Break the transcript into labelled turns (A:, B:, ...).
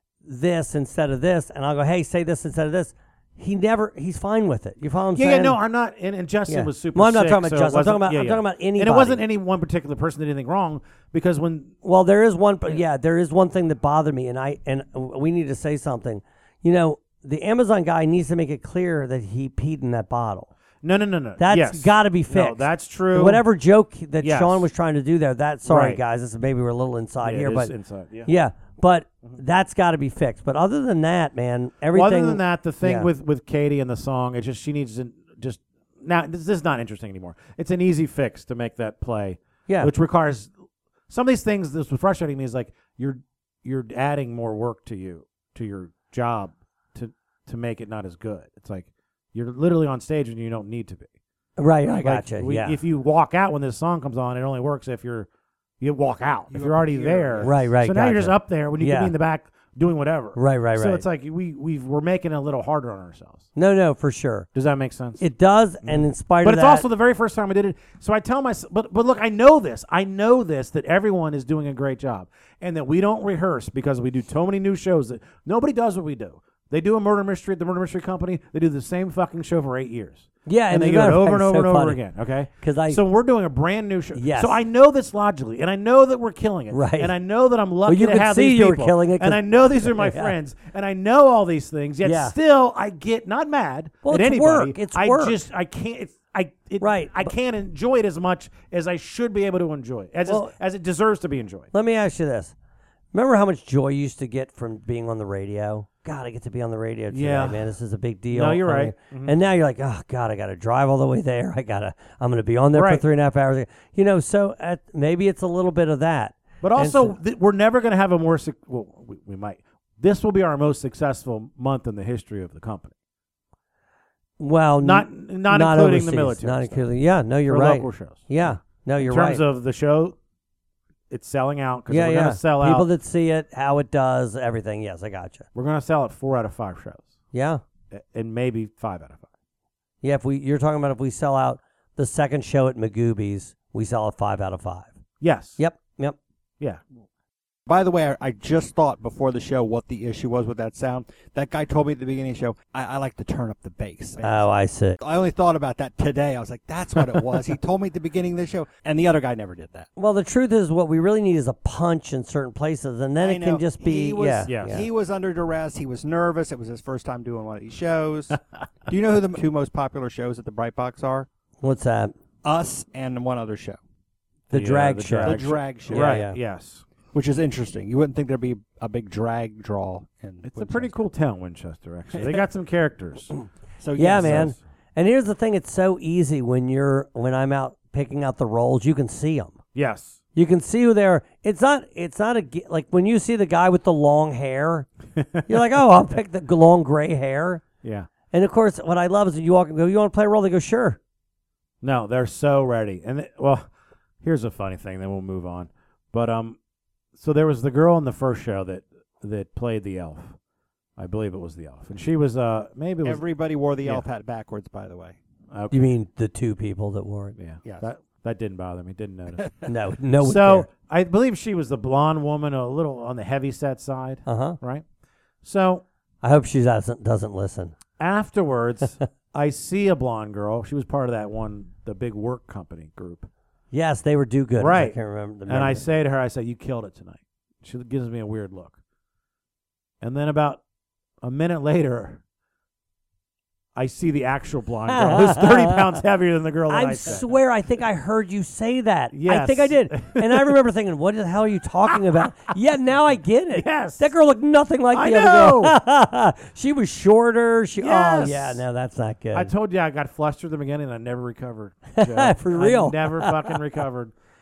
A: this instead of this, and I'll go, hey, say this instead of this. He never. He's fine with it. You follow what I'm
B: Yeah,
A: saying?
B: yeah, no, I'm not. And, and Justin
A: Yeah.
B: was super.
A: Well, I'm not
B: sick,
A: talking about
B: so it
A: Justin. I'm talking
B: wasn't-
A: about-
B: yeah,
A: I'm
B: yeah.
A: talking about
B: And
A: anybody.
B: it wasn't any one particular person that did anything wrong because when
A: Well, there is one, but yeah, there is one thing that bothered me, and I and we need to say something. You know, the Amazon guy needs to make it clear that he peed in that bottle.
B: no, no, no, no.
A: That's
B: yes.
A: got to be fixed.
B: No, that's true.
A: Whatever joke that
B: Yes.
A: Sean was trying to do there, that sorry
B: Right.
A: guys, this is maybe we're a little inside
B: Yeah,
A: here,
B: it
A: but
B: is inside, yeah.
A: but that's got to be fixed. But other than that, man,
B: Well,
A: everything.
B: other than that, the thing
A: yeah.
B: with with Katie and the song, it's just she needs to just now. This, this is not interesting anymore. It's an easy fix to make that play.
A: Yeah.
B: which requires some of these things. This was frustrating me is like you're you're adding more work to you to your job to to make it not as good. It's like you're literally on stage and you don't need to be.
A: right, I
B: Like,
A: gotcha.
B: we-
A: yeah,
B: If you walk out when this song comes on, it only works if you're you walk out. if you're already there,
A: Right, right,
B: So now you're just
A: gotcha.
B: up there when you can
A: Yeah.
B: be in the back doing whatever.
A: Right, right,
B: So
A: right.
B: it's like we we we're making it a little harder on ourselves.
A: no, no, for sure,
B: Does that make sense?
A: it does. And in spite
B: but
A: of
B: it's
A: that,
B: also the very first time I did it. So I tell myself, but but look, I know this. I know this that everyone is doing a great job, and that we don't rehearse because we do so many new shows that nobody does what we do. They do a murder mystery at the murder mystery company. They do the same fucking show for eight years.
A: Yeah,
B: and,
A: and
B: they
A: as a
B: go
A: matter of
B: over and
A: fact,
B: over
A: it's
B: and
A: so
B: over
A: funny.
B: again. Okay,
A: 'Cause I-
B: so we're doing a brand new show.
A: Yes.
B: So I know this logically, and I know that we're killing it.
A: Right.
B: And I know that I'm lucky
A: you
B: to
A: could
B: have
A: see
B: these
A: you were
B: people.
A: killing it 'cause-
B: and I know these are my
A: Yeah.
B: friends, and I know all these things. Yet
A: Yeah.
B: still, I get not mad
A: Well,
B: at
A: it's
B: anybody.
A: work. It's
B: I
A: work.
B: just I can't. It's, I it,
A: Right,
B: I
A: but-
B: can't enjoy it as much as I should be able to enjoy it, as
A: Well-
B: it, as it deserves to be enjoyed.
A: Let me ask you this. Remember how much joy you used to get from being on the radio? God, I get to be on the radio today,
B: Yeah.
A: man. This is a big deal.
B: No, you're
A: I
B: right. Mm-hmm.
A: mean, And now you're like, oh God, I got to drive all the way there. I gotta, I'm gonna be on there
B: Right.
A: for three and a half hours. You know, so at, maybe it's a little bit of that.
B: But
A: And
B: also,
A: so-
B: th- we're never going to have a more. Suc- well, we, we might. This will be our most successful month in the history of the company.
A: well, n-
B: Not- not including the
A: overseas,
B: military
A: not
B: stuff.
A: including. Yeah, no, you're
B: For
A: right.
B: local shows.
A: Yeah, no, you're
B: in terms
A: right.
B: of the show, it's selling out because
A: yeah,
B: we're
A: yeah.
B: going to sell
A: People
B: out.
A: that see it, how it does, everything. Yes, I gotcha.
B: we're going to sell out four out of five shows,
A: Yeah,
B: a- and maybe five out of five.
A: Yeah, if we you're talking about if we sell out the second show at Magoobies, we sell a five out of five.
B: Yes.
A: Yep. Yep.
B: Yeah.
C: By the way, I, I just thought before the show what the issue was with that sound. That guy told me at the beginning of the show, I, I like to turn up the bass. And
A: Oh, I see.
C: I only thought about that today. I was like, that's what it was. he told me at the beginning of the show, and the other guy never did that.
A: Well, the truth is, what we really need is a punch in certain places, and then
C: I
A: it
C: know.
A: can just be
C: He was,
A: yeah,
C: He was under duress. He was nervous. It was his first time doing one of these shows. Do you know who the two most popular shows at the Bright Box are?
A: What's that?
C: Us and one other show.
A: The Yeah, drag the
C: the
A: show. drag
C: The drag
A: show.
C: show.
A: Right, Yeah, yeah.
B: Yes.
C: Which is interesting. You wouldn't think there'd be a big drag draw. In
B: It's a pretty cool town, Winchester. Actually, they got some characters.
C: so
A: yeah,
B: yes,
A: man.
B: those-
A: And here's the thing: it's so easy when you're when I'm out picking out the rolls, you can see them.
B: Yes.
A: You can see who they're. It's not. It's not a g- like when you see the guy with the long hair, you're like, oh, I'll pick the g- long gray hair.
B: Yeah.
A: And of course, what I love is when you walk and go, you want to play a roll? They go, sure.
B: No, they're so ready. And they, well, here's a funny thing. Then we'll move on. But um, so there was the girl in the first show that that played the elf. I believe it was the elf, and she was uh maybe it was
C: Everybody wore the
B: Yeah.
C: elf hat backwards, by the way.
B: Okay.
A: You mean the two people that wore it?
B: Yeah.
C: Yes.
B: That that didn't bother me. Didn't notice.
A: No, no one
B: So I believe she was the blonde woman, a little on the heavy set side.
A: Uh huh.
B: Right. So
A: I hope she doesn't doesn't listen.
B: afterwards, I see a blonde girl. She was part of that one, the big work company group.
A: Yes, they were do good.
B: Right.
A: I can't remember.
B: and I say to her, I say, "You killed it tonight." She gives me a weird look. And then about a minute later, I see the actual blonde girl, who's thirty pounds heavier than the girl that
A: I
B: I said.
A: swear, I think I heard you say that. I think
B: Yes.
A: I did, and I remember thinking, "What the hell are you talking about?" yeah, now I get it. Yes, that girl looked nothing like
B: I
A: the other girl. she was shorter. She,
B: Yes.
A: oh yeah, no, that's not good.
B: I told you I got flustered in the beginning and I never recovered. Joe.
A: For
B: I
A: real.
B: never fucking recovered.